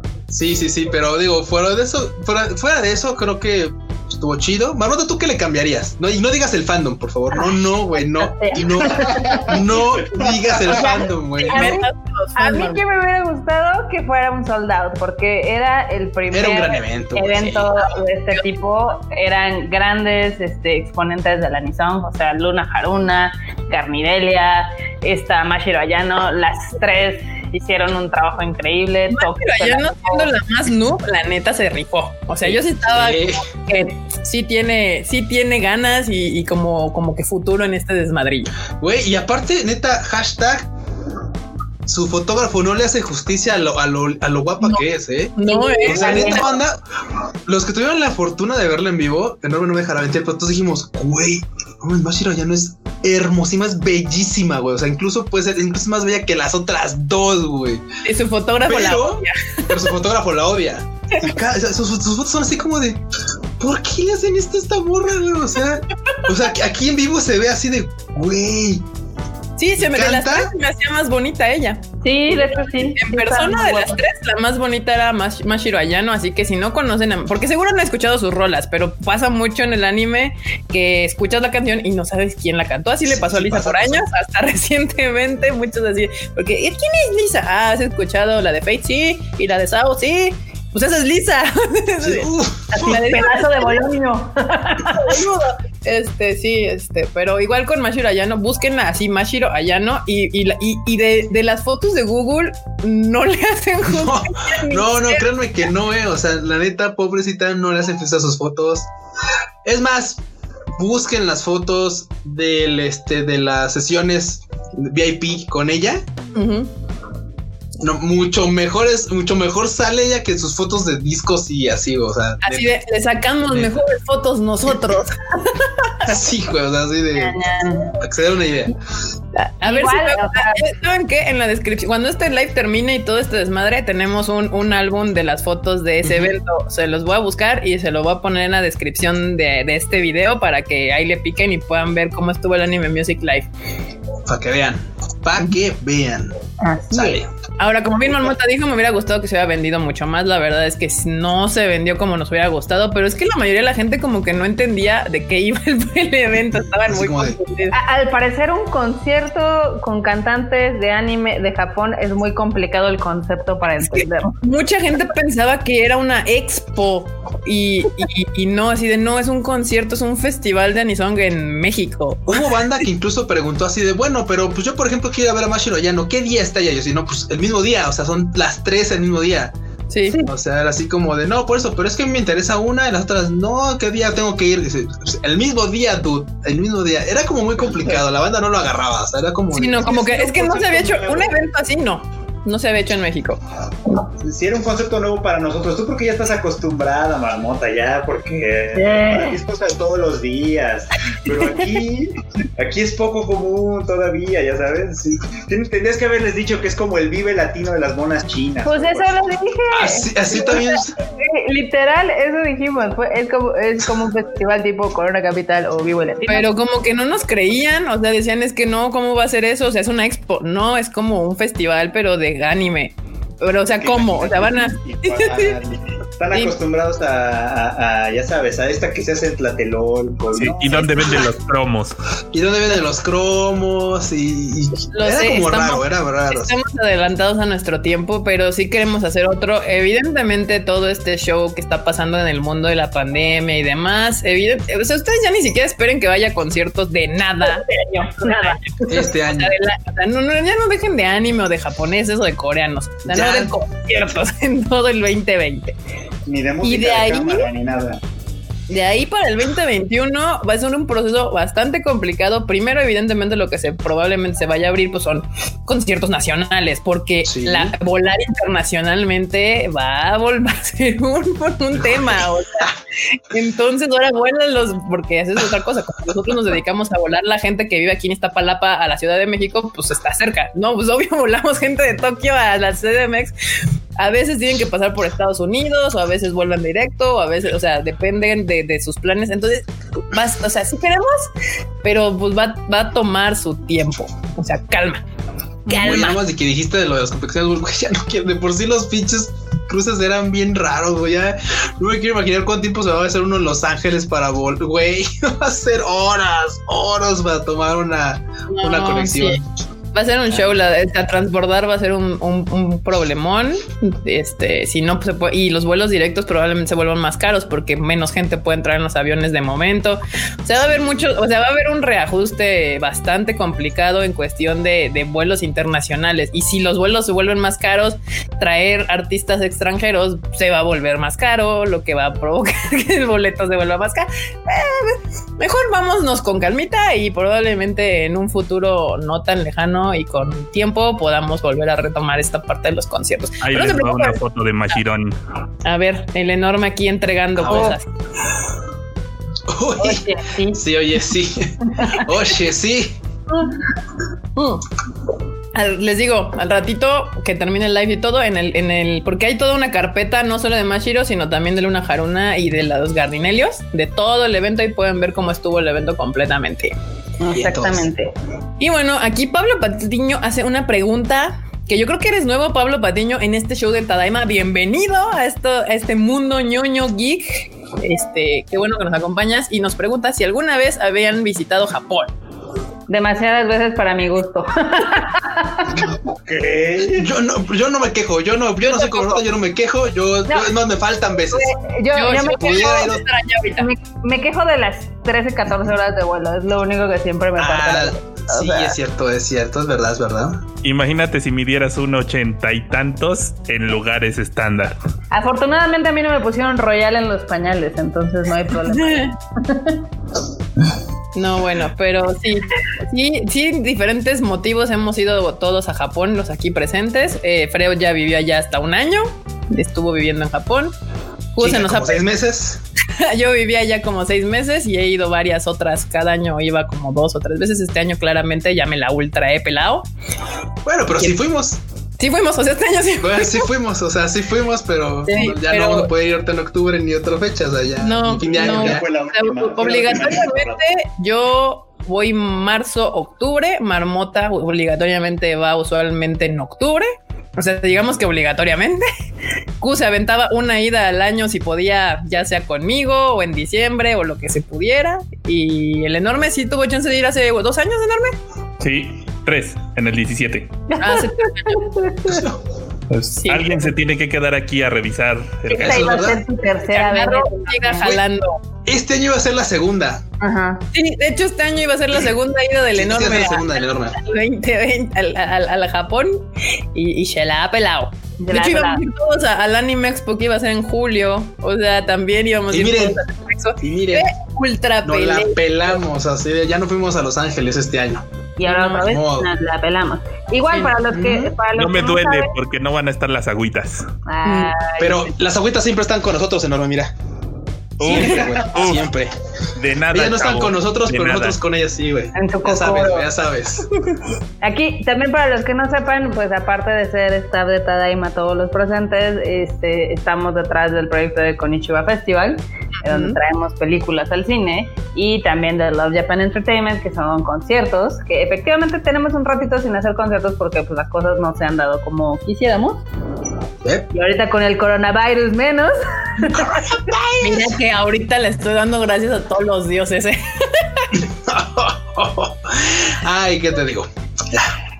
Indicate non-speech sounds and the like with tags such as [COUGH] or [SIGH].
Sí, sí, sí, pero digo, fuera de eso, fuera, fuera de eso, creo que estuvo chido. Marmota, ¿tú qué le cambiarías? No, y no digas el fandom, por favor. No, no, güey, no. [LAUGHS] No, no digas el fandom, güey. A, mí que me hubiera gustado que fuera un sold out, porque era el primer evento, de este tipo. Eran grandes este, exponentes de la Nissan, o sea, Luna Haruna, Garnidelia, esta Mashiro Ayano, las tres hicieron un trabajo increíble. Pero ya no siendo la más noob, la neta se rifó. O sea, yo sí estaba que sí tiene, sí tiene ganas y, como, como que futuro en este desmadrillo. Güey, y aparte, neta, hashtag su fotógrafo no le hace justicia a lo, a lo, guapa que es, ¿eh? No es. O sea, neta, banda, los que tuvieron la fortuna de verla en vivo, enorme no me dejará mentir, pero todos dijimos, güey, no, Mashiro ya no es hermosísima, es bellísima, güey. O sea, incluso puede ser incluso más bella que las otras dos, güey. Y su fotógrafo la odia. Pero su fotógrafo la odia. sus, fotos son así como de ¿por qué le hacen esto a esta morra, güey? O sea, o sea, aquí en vivo se ve así de güey. Sí, se me, me hacía más bonita ella. Sí, de hecho sí. En persona de las tres, la más bonita era Mashiro Ayano, así que si no conocen, porque seguro han escuchado sus rolas, pero pasa mucho en el anime que escuchas la canción y no sabes quién la cantó. Así le pasó a Lisa por años, hasta [LAUGHS] recientemente, muchos así, porque ¿quién es Lisa? Ah, has escuchado la de Fate, sí, y la de Sao, sí, pues esa es Lisa. [LAUGHS] Sí. pedazo de bolonio. [LAUGHS] este, sí, este, pero igual con Mashiro Ayano, búsquenla así, Mashiro Ayano, y, y, y, de, de, las fotos de Google no [LAUGHS] le hacen No, no, no, créanme que no, eh. O sea, la neta, pobrecita, no le hacen fiesta a sus fotos. Es más, busquen las fotos del este de las sesiones VIP con ella no, mucho mejor es, mucho mejor sale ella que sus fotos de discos y así, o sea. Así de, le sacamos mejores fotos nosotros. [LAUGHS] sí, güey, o sea, así de acceder a una idea. A ver si saben qué en la descripción, cuando este live termine y todo este desmadre, tenemos un, un álbum de las fotos de ese evento. Se los voy a buscar y se lo voy a poner en la descripción de, de este video para que ahí le piquen y puedan ver cómo estuvo el Anime Music Live. Para que vean, para que vean. Así Ahora, como bien Marmota dijo, me hubiera gustado que se hubiera vendido mucho más. La verdad es que no se vendió como nos hubiera gustado, pero es que la mayoría de la gente como que no entendía de qué iba el, [LAUGHS] evento. Estaban muy Al parecer un concierto con cantantes de anime de Japón es muy complicado el concepto para entender. mucha gente pensaba que era una expo y, y, no, así de no, es un concierto, es un festival de Anisong en México. Hubo banda que incluso preguntó así de bueno, pero pues yo por ejemplo quiero ver a Mashiro Yano, ¿qué día está ya? Yo si no, pues el mismo día, o sea, son las tres el mismo día. Sí. O sea, era así como de no, por eso, pero es que me interesa una y las otras, no, ¿qué día tengo que ir? Dice, el mismo día, dude, el mismo día. Era como muy complicado, la banda no lo agarraba, o sea, era como. Sí, no, como que es que no se había hecho un evento así, no no se había hecho en México. Si era un concepto nuevo para nosotros, tú porque ya estás acostumbrada, marmota, ya, porque es cosa de todos los días. Pero aquí, aquí es poco común todavía, ya sabes. Sí. Tendrías que haberles dicho que es como el vive latino de las monas chinas. Pues eso lo dije. Así, así también. Literal, eso dijimos. es, como, es como un festival tipo Corona Capital o Vivo Latino. Pero como que no nos creían, o sea, decían es que no, ¿cómo va a ser eso? O sea, es una expo. No, es como un festival, pero de anime. Pero, o sea, ¿cómo? O sea, van a. [LAUGHS] Están acostumbrados a, ya sabes, a esta que se hace el tlatelol. ¿Y dónde venden los cromos? ¿Y dónde venden los cromos? Y, era como raro, era raro. Estamos adelantados a nuestro tiempo, pero sí queremos hacer otro. Evidentemente, todo este show que está pasando en el mundo de la pandemia y demás, evidente, o sea, ustedes ya ni siquiera esperen que vaya a conciertos de nada. nada. Este año. ya no dejen de anime o de japoneses o de coreanos. O sea, no de conciertos [LAUGHS] en todo el 2020 ni de música y de, ahí, ni nada. De ahí para el 2021 va a ser un proceso bastante complicado. Primero, evidentemente, lo que se probablemente se vaya a abrir pues son conciertos nacionales, porque la volar internacionalmente va a volver a ser [LAUGHS] un, un tema. O sea, entonces ahora vuelan los, porque esa es otra cosa. Cuando nosotros nos dedicamos a volar, la gente que vive aquí en Iztapalapa a la Ciudad de México, pues está cerca. No, pues obvio volamos gente de Tokio a la CDMX a veces tienen que pasar por Estados Unidos o a veces vuelven directo o a veces, o sea, dependen de, sus planes. Entonces, vas, o sea, sí queremos, pero pues va, a tomar su tiempo. O sea, calma. Calma. nada más de que dijiste de lo de las confecciones, [LAUGHS] güey, ya no quiero, de por sí los pinches cruces eran bien raros, güey. Ya no me quiero imaginar cuánto tiempo se va a hacer uno en Los Ángeles para volver, güey. [LAUGHS] Va a ser horas, horas para tomar una, una conexión. Va a ser un show, la, a transbordar va a ser un, un, problemón. Este, si no se puede, y los vuelos directos probablemente se vuelvan más caros porque menos gente puede entrar en los aviones de momento. O sea, va a haber mucho, o sea, va a haber un reajuste bastante complicado en cuestión de, de vuelos internacionales. Y si los vuelos se vuelven más caros, traer artistas extranjeros se va a volver más caro, lo que va a provocar [LAUGHS] que el boleto se vuelva más caro. Eh, mejor vámonos con calmita y probablemente en un futuro no tan lejano y con tiempo podamos volver a retomar esta parte de los conciertos. Ahí les una foto de Mashirón. A ver, el enorme aquí entregando oh. cosas. oye, sí. sí, oye, sí. oye, sí. les digo, al ratito que termine el live y todo, en el, en el, porque hay toda una carpeta, no solo de Mashiro, sino también de Luna Haruna y de los Gardinelios, de todo el evento y pueden ver cómo estuvo el evento completamente. Exactamente. Y bueno, aquí Pablo Patiño hace una pregunta que yo creo que eres nuevo, Pablo Patiño, en este show del Tadaima. Bienvenido a esto, a este mundo ñoño geek. Este, qué bueno que nos acompañas y nos preguntas si alguna vez habían visitado Japón. Demasiadas veces para mi gusto. ¿Qué? Yo no, yo no me quejo, yo no, yo no soy como yo no me quejo, yo, más, me faltan veces. Yo, Yo, yo si me, pudiera quejo, ahorita. me, me quejo de las 13, 14 horas de vuelo. Es lo único que siempre me Ah, falta. O sí, sea, es cierto, es cierto, es verdad, es verdad. Imagínate si midieras un ochenta y tantos en lugares estándar. Afortunadamente a mí no me pusieron royal en los pañales, entonces no hay problema. [LAUGHS] [LAUGHS] No, bueno, pero sí, sí, sí, diferentes motivos hemos ido todos a Japón, los aquí presentes. Eh, Freo ya vivió allá hasta un año, estuvo viviendo en Japón. Se ha seis meses. [LAUGHS] Yo vivía allá como seis meses y he ido varias otras. Cada año iba como dos o tres veces. Este año claramente ya me la ultra he pelado. Bueno, pero sí fuimos. Sí fuimos, o sea, este año sí. Bueno, sí fuimos, o sea, sí fuimos, pero Sí, ya pero- no uno puede ir ahorita en octubre ni otra fecha, o sea, ya. No, en fin de año no. ya. Fue la última, fue la obligatoriamente yo voy marzo, octubre. Marmota obligatoriamente va usualmente en octubre. O sea, digamos que obligatoriamente. [LAUGHS] Q se aventaba una ida al año si podía, ya sea conmigo o en diciembre o lo que se pudiera. Y el enorme sí tuvo chance de ir hace dos años, enorme. Sí, tres en el 17. Ah, Hace [LAUGHS] Pues Sí. alguien se tiene que quedar aquí a revisar el Esta Eso iba a ser tu tercera vez. Agarro, siga jalando. Este año iba a ser la segunda. Ajá. Sí, de hecho este año iba a ser la segunda ida del Sí, sí, iba a ser enorme la segunda del enorme. [LAUGHS] al 2020 al, al- al Japón y, y se la ha pelado. De hecho íbamos a todos a- al Anime Expo que iba a ser en julio. O sea, también íbamos a Y ir miren, todos Expo. Y miren, Ultra nos la pelamos, así de, ya no fuimos a Los Ángeles este año. Y ahora otra vez modo. nos la pelamos. Igual Sí. para los que. Para los No me que duele saben- porque no van a estar las agüitas. Ay, Pero las agüitas siempre están con nosotros, enorme, mira. Siempre, güey. Uf. Siempre. De nada. Ellas no están chavo, con nosotros, pero nada. nosotros con ellas sí, güey. En tu Ya sabes, ya sabes. [LAUGHS] Aquí, también para los que no sepan, pues aparte de ser staff de Tadaima todos los presentes, este, estamos detrás del proyecto de Konichiwa Festival, eh, donde traemos películas al cine, y también de Love Japan Entertainment, que son conciertos, que efectivamente tenemos un ratito sin hacer conciertos porque pues las cosas no se han dado como quisiéramos. ¿Eh? Y ahorita con el coronavirus menos. Mira que ahorita le estoy dando gracias a todos los dioses. ¿eh? [LAUGHS] Ay, ¿qué te digo?